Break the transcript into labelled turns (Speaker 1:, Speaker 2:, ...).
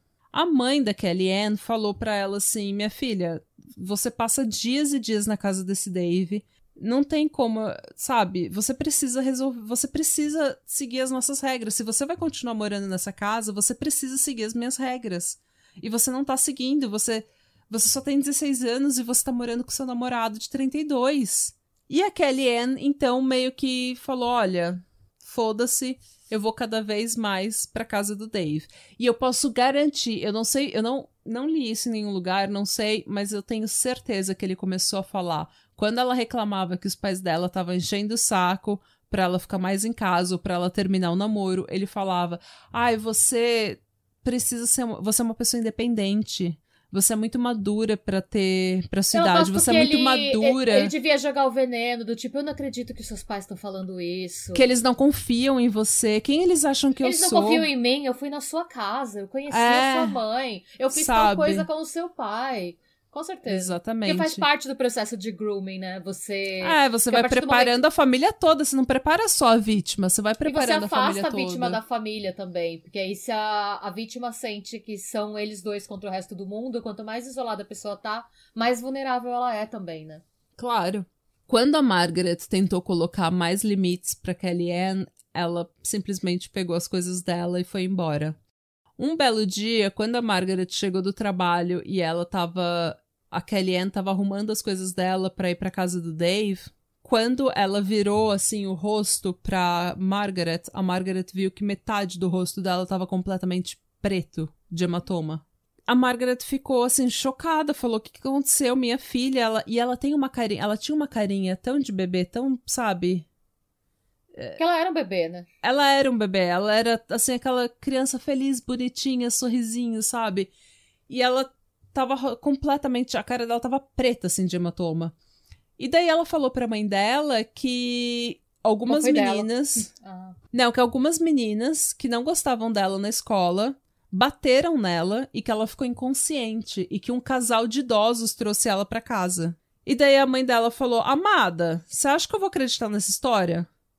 Speaker 1: A mãe da Kelly Ann falou para ela assim: Minha filha, você passa dias e dias na casa desse Dave não tem como, sabe? Você precisa resolver, você precisa seguir as nossas regras. Se você vai continuar morando nessa casa, você precisa seguir as minhas regras. E você não tá seguindo, você você só tem 16 anos e você tá morando com seu namorado de 32. E a Kelly Ann, então, meio que falou: olha, foda-se, eu vou cada vez mais pra casa do Dave. E eu posso garantir, eu não sei, eu não, não li isso em nenhum lugar, não sei, mas eu tenho certeza que ele começou a falar quando ela reclamava que os pais dela estavam enchendo o saco para ela ficar mais em casa ou para ela terminar o namoro, ele falava: "Ai, você precisa ser, você é uma pessoa independente. Você é muito madura para ter pra sua idade. Você é muito
Speaker 2: ele,
Speaker 1: madura.
Speaker 2: Ele, ele, devia jogar o veneno do tipo, eu não acredito que seus pais estão falando isso.
Speaker 1: Que eles não confiam em você. Quem eles acham que
Speaker 2: eles
Speaker 1: eu sou?
Speaker 2: Eles não confiam em mim. Eu fui na sua casa. Eu conheci é, a sua mãe. Eu fiz sabe? tal coisa com o seu pai. Com certeza.
Speaker 1: Exatamente.
Speaker 2: Porque faz parte do processo de grooming, né? Você.
Speaker 1: É, você vai preparando momento... a família toda. Você não prepara só a vítima, você vai preparando a família toda.
Speaker 2: Você afasta a, vítima da família também. Porque aí se a, a vítima sente que são eles dois contra o resto do mundo, quanto mais isolada a pessoa tá, mais vulnerável ela é também, né?
Speaker 1: Claro. Quando a Margaret tentou colocar mais limites para Kellyanne, ela simplesmente pegou as coisas dela e foi embora. Um belo dia, quando a Margaret chegou do trabalho e ela tava a Kellyanne tava arrumando as coisas dela para ir para casa do Dave. Quando ela virou assim o rosto pra Margaret, a Margaret viu que metade do rosto dela tava completamente preto de hematoma. A Margaret ficou assim chocada, falou: "O que, que aconteceu, minha filha?" Ela, e ela tem uma carinha, ela tinha uma carinha tão de bebê, tão, sabe,
Speaker 2: que ela era um bebê, né?
Speaker 1: Ela era um bebê, ela era assim aquela criança feliz, bonitinha, sorrisinho, sabe? E ela tava completamente. A cara dela tava preta, assim, de hematoma. E daí ela falou pra mãe dela que algumas meninas. Ah. Não, que algumas meninas que não gostavam dela na escola bateram nela e que ela ficou inconsciente e que um casal de idosos trouxe ela para casa. E daí a mãe dela falou: Amada, você acha que eu vou acreditar nessa história?